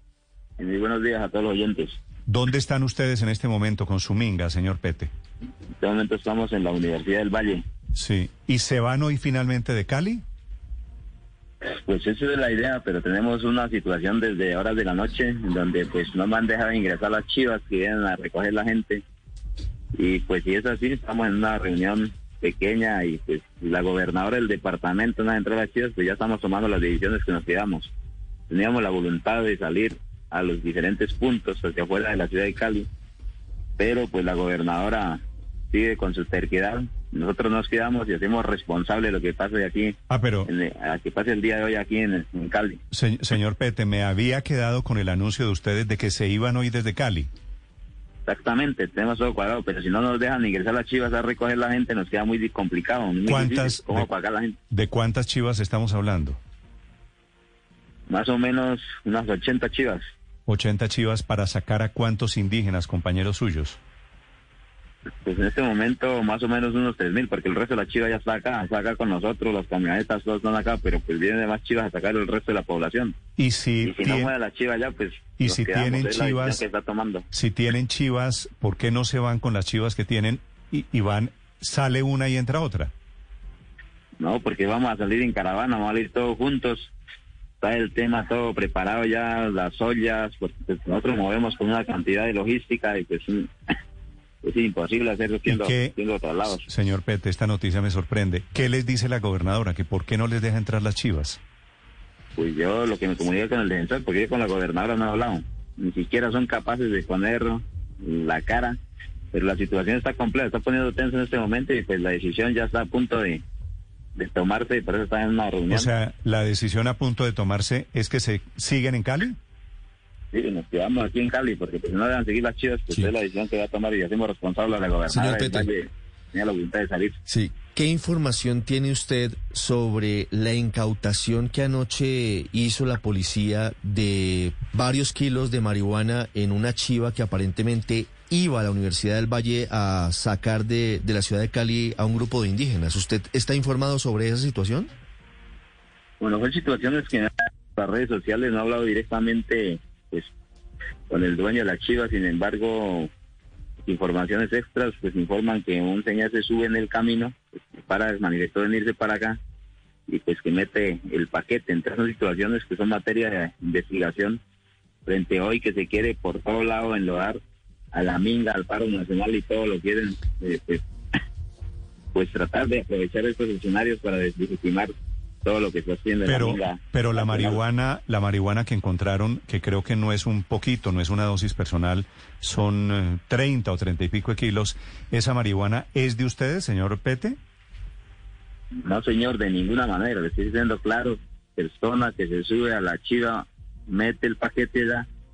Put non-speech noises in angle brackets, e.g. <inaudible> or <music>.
Muy buenos días a todos los oyentes. ¿Dónde están ustedes en este momento con su minga, señor Pete? En este momento estamos en la Universidad del Valle. Sí. ¿Y se van hoy finalmente de Cali? Pues esa es la idea, pero tenemos una situación desde horas de la noche donde pues no me han dejado ingresar las chivas que vienen a recoger la gente. Y pues si es así, estamos en una reunión pequeña y pues la gobernadora del departamento no ha entrado a las chivas, pues ya estamos tomando las decisiones que nos quedamos. Teníamos la voluntad de salir a los diferentes puntos hacia afuera de la ciudad de Cali, pero pues la gobernadora sigue con su terquedad nosotros nos quedamos y hacemos responsable de lo que pase aquí. Ah, pero. a que pase el día de hoy aquí en, Cali. señor Pete, me había quedado con el anuncio de ustedes de que se iban hoy desde Cali. Exactamente, tenemos todo cuadrado, pero si no nos dejan ingresar las chivas a recoger la gente, nos queda muy complicado. ¿Cuántas, ¿Cómo pagar la gente? ¿De cuántas chivas estamos hablando? Más o menos unas 80 chivas. 80 chivas para sacar a cuántos indígenas, compañeros suyos. Pues en este momento más o menos unos tres mil, porque el resto de la chiva ya está acá, está acá con nosotros, las camionetas todas están acá, pero pues vienen más chivas a sacar el resto de la población. Y si, si no mueve la chiva ya, pues y si tienen chivas, si tienen chivas, ¿por qué no se van con las chivas que tienen y, y van, sale una y entra otra? No, porque vamos a salir en caravana, vamos a ir todos juntos. Está el tema todo preparado ya, las ollas, porque pues, nosotros movemos con una cantidad de logística y pues es imposible hacerlo siendo, siendo traslados. Señor Pete, esta noticia me sorprende. ¿Qué les dice la gobernadora? ¿Que por qué no les deja entrar las chivas? Pues yo lo que me comuniqué con el defensor, porque yo con la gobernadora no he hablado. Ni siquiera son capaces de poner la cara. Pero la situación está compleja, está poniendo tenso en este momento y pues la decisión ya está a punto de, de tomarse y por eso está en una reunión. O sea, la decisión a punto de tomarse es que se siguen en Cali. Sí, nos quedamos aquí en Cali, porque pues, si no dejan seguir las chivas, pues es la decisión que va a tomar y hacemos responsable a la gobernadora. Señor tenía la voluntad de salir. Sí. ¿Qué información tiene usted sobre la incautación que anoche hizo la policía de varios kilos de marihuana en una chiva que aparentemente iba a la Universidad del Valle a sacar de, de la ciudad de Cali a un grupo de indígenas? ¿Usted está informado sobre esa situación? Bueno, son situaciones que en las redes sociales no ha hablado directamente pues con el dueño de la chiva, sin embargo, informaciones extras pues informan que un señor se sube en el camino, pues, para manifestó venirse para acá y pues que mete el paquete entre esas situaciones que son materia de investigación frente hoy que se quiere por todo lado enlodar a la minga, al paro nacional y todo lo quieren eh, pues, <laughs> pues tratar de aprovechar estos escenarios para deslegitimar todo lo que haciendo pero, la Pero la marihuana, la marihuana que encontraron, que creo que no es un poquito, no es una dosis personal, son 30 eh, o 30 y pico de kilos, ¿esa marihuana es de ustedes, señor Pete? No, señor, de ninguna manera, le estoy diciendo claro, persona que se sube a la chiva, mete el paquete ya